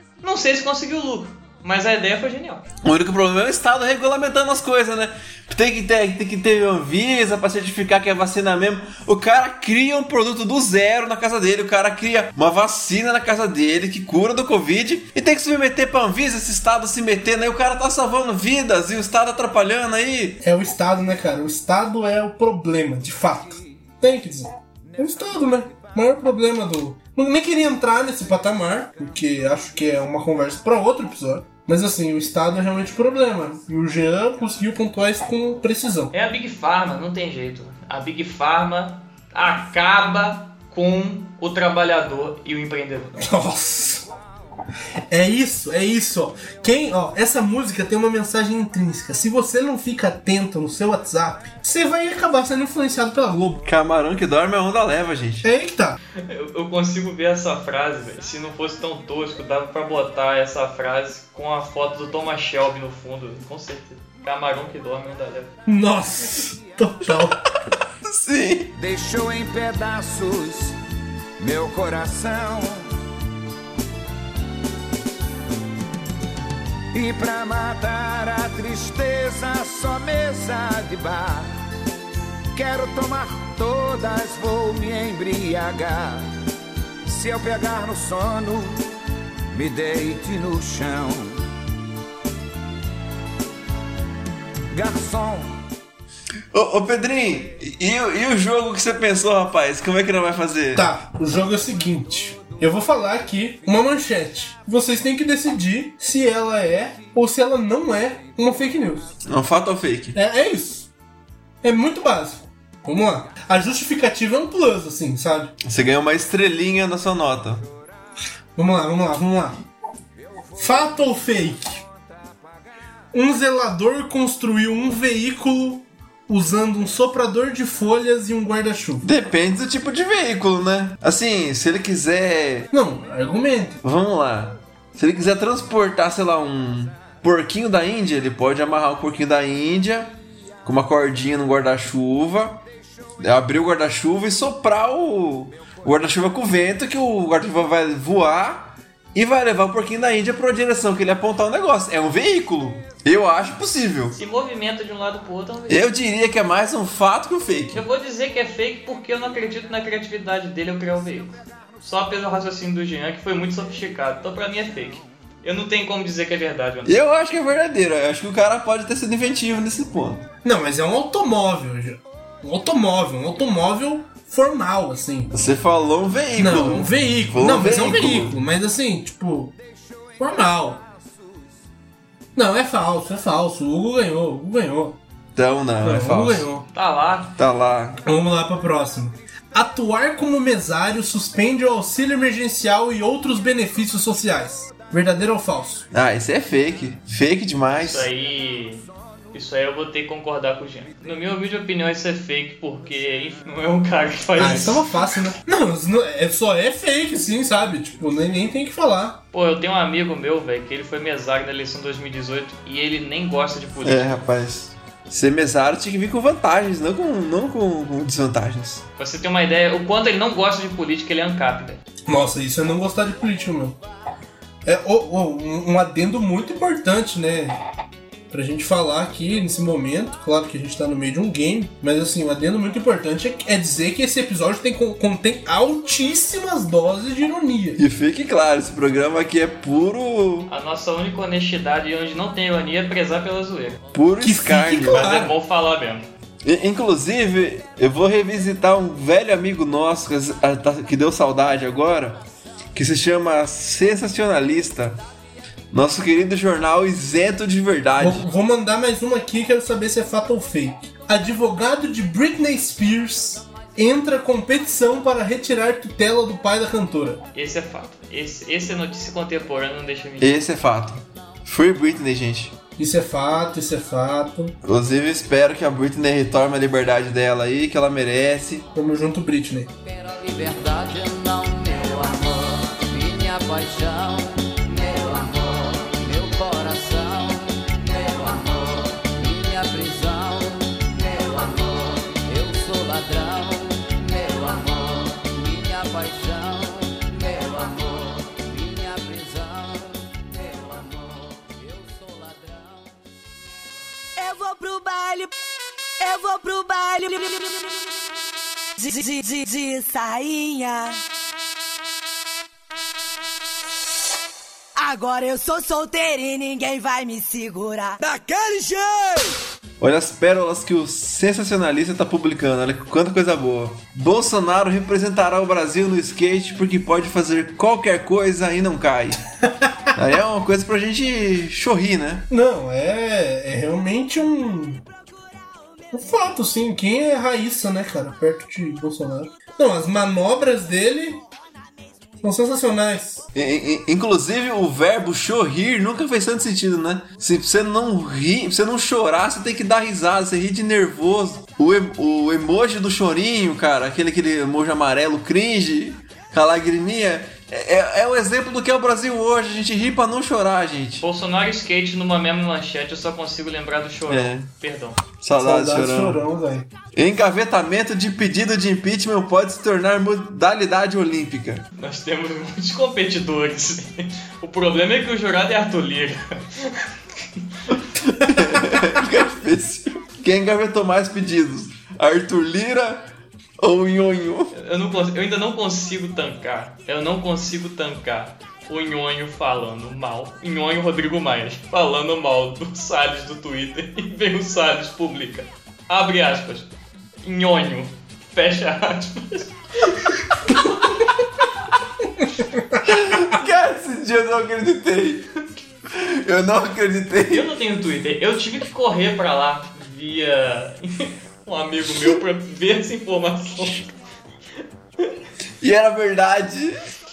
Não sei se conseguiu lucro, mas a ideia foi genial. O único problema é o Estado regulamentando as coisas, né? Tem que ter, tem que ter Anvisa pra certificar que é vacina mesmo. O cara cria um produto do zero na casa dele. O cara cria uma vacina na casa dele que cura do Covid e tem que se meter pra Anvisa, esse Estado se metendo aí. O cara tá salvando vidas e o Estado atrapalhando aí. É o Estado, né, cara? O Estado é o problema, de fato. Tem que dizer. É o Estado, né? O maior problema do. Não nem queria entrar nesse patamar, porque acho que é uma conversa para outro episódio. Mas assim, o Estado é realmente o problema. E o Jean conseguiu pontuar isso com precisão. É a Big Pharma, não tem jeito. A Big Pharma acaba com o trabalhador e o empreendedor. Nossa! É isso, é isso, ó. Quem, ó, essa música tem uma mensagem intrínseca. Se você não fica atento no seu WhatsApp, você vai acabar sendo influenciado pela Globo. Camarão que dorme a onda leva, gente. Eita! Eu, eu consigo ver essa frase, velho. Se não fosse tão tosco, dava pra botar essa frase com a foto do Thomas Shelby no fundo, com certeza. Camarão que dorme não dá leva. Nossa! Total. Sim. Deixou em pedaços meu coração. E pra matar a tristeza, só mesa de bar. Quero tomar todas, vou me embriagar. Se eu pegar no sono, me deite no chão. Garçom, Ô, ô Pedrinho, e, o- e o jogo que você pensou, rapaz? Como é que não vai fazer? Tá, o jogo é o seguinte. Eu vou falar aqui uma manchete. Vocês têm que decidir se ela é ou se ela não é uma fake news. Não, fato ou fake? É, é isso. É muito básico. Vamos lá. A justificativa é um plus, assim, sabe? Você ganhou uma estrelinha na sua nota. Vamos lá, vamos lá, vamos lá. Fato ou fake? Um zelador construiu um veículo usando um soprador de folhas e um guarda-chuva. Depende do tipo de veículo, né? Assim, se ele quiser. Não, argumento. Vamos lá. Se ele quiser transportar, sei lá, um porquinho da Índia, ele pode amarrar o porquinho da Índia com uma cordinha no guarda-chuva, abrir o guarda-chuva e soprar o o guarda-chuva com o vento, que o guarda-chuva vai voar e vai levar o porquinho da Índia para a direção que ele apontar o negócio. É um veículo. Eu acho possível. Se movimenta de um lado pro outro, é um veículo. Eu diria que é mais um fato que um fake. Eu vou dizer que é fake porque eu não acredito na criatividade dele ao criar o veículo. Só pelo raciocínio do Jean, que foi muito sofisticado. Então pra mim é fake. Eu não tenho como dizer que é verdade ou não. Eu acho que é verdadeiro. Eu acho que o cara pode ter sido inventivo nesse ponto. Não, mas é um automóvel. Um automóvel, um automóvel formal, assim. Você falou um veículo. Não, um veículo. Não, mas é um veículo, mas assim, tipo, formal. Não, é falso, é falso. O Hugo ganhou, o Hugo ganhou. Então não, Não, é o Hugo falso. ganhou. Tá lá. Tá lá. Vamos lá pra próxima. Atuar como mesário suspende o auxílio emergencial e outros benefícios sociais. Verdadeiro ou falso? Ah, isso é fake. Fake demais. Isso aí. Isso aí eu vou ter que concordar com o Jean. No meu humilde opinião, isso é fake, porque enfim, não é um cara que faz Ah, isso. isso é uma fácil, né? Não, é, só é fake, sim, sabe? Tipo, nem, nem tem que falar. Pô, eu tenho um amigo meu, velho, que ele foi mesário na eleição 2018 e ele nem gosta de política. É, rapaz. Ser mesário tinha que vir com vantagens, não com, não com, com desvantagens. Pra você ter uma ideia, o quanto ele não gosta de política, ele é ANCAP, velho. Nossa, isso é não gostar de política, meu. É ô, ô, um, um adendo muito importante, né? Pra gente falar aqui nesse momento, claro que a gente tá no meio de um game, mas assim, um adendo muito importante é, é dizer que esse episódio tem, contém altíssimas doses de ironia. E fique claro, esse programa aqui é puro. A nossa única honestidade onde não tem ironia é prezar pela zoeira. Puro Que escárnio. claro. Mas é bom falar mesmo. Inclusive, eu vou revisitar um velho amigo nosso que deu saudade agora, que se chama Sensacionalista. Nosso querido jornal isento de verdade. Vou, vou mandar mais uma aqui, quero saber se é fato ou fake. Advogado de Britney Spears entra competição para retirar tutela do pai da cantora. Esse é fato. Esse, esse é notícia contemporânea, não deixa mentir. Esse é fato. Free Britney, gente. Isso é fato, isso é fato. Inclusive, espero que a Britney retorne a liberdade dela aí, que ela merece. Tamo junto, Britney. Liberdade não, meu amor, minha paixão, eu vou pro baile de, de, de, de sainha. Agora eu sou solteira e ninguém vai me segurar. Daquele jeito! Olha as pérolas que o sensacionalista tá publicando, olha quanta coisa boa. Bolsonaro representará o Brasil no skate porque pode fazer qualquer coisa e não cai. Aí é uma coisa pra gente chorrir, né? Não, é, é realmente um. Um fato, sim. Quem é Raíssa, né, cara? Perto de Bolsonaro. Não, as manobras dele são sensacionais. Inclusive, o verbo chorrir nunca fez tanto sentido, né? Se você não rir, se você não chorar, você tem que dar risada, você ri de nervoso. O, o emoji do chorinho, cara, aquele, aquele emoji amarelo cringe, com a lagriminha, é, é- é o exemplo do que é o Brasil hoje. A gente ri pra não chorar, gente. Bolsonaro e skate numa mesma manchete, eu só consigo lembrar do chorão. É. Perdão. Saudades, Saudades chorão. chorão, velho. Engavetamento de pedido de impeachment pode se tornar modalidade olímpica. Nós temos muitos competidores. O problema é que o jurado é Arthur Lira. Fica difícil. Quem engavetou mais pedidos? Arthur Lira ou Nhonho? Eu, não eu ainda não consigo tancar. Eu não consigo tancar o Nhonho falando mal. Nhonho Rodrigo Maia falando mal do Salles do Twitter. E vem o Salles publica. Abre aspas. Nhonho. Fecha aspas. Cara, esse dia eu não acreditei. Eu não acreditei. Eu não tenho Twitter. Eu tive que correr pra lá via um amigo meu pra ver essa informação. E era verdade.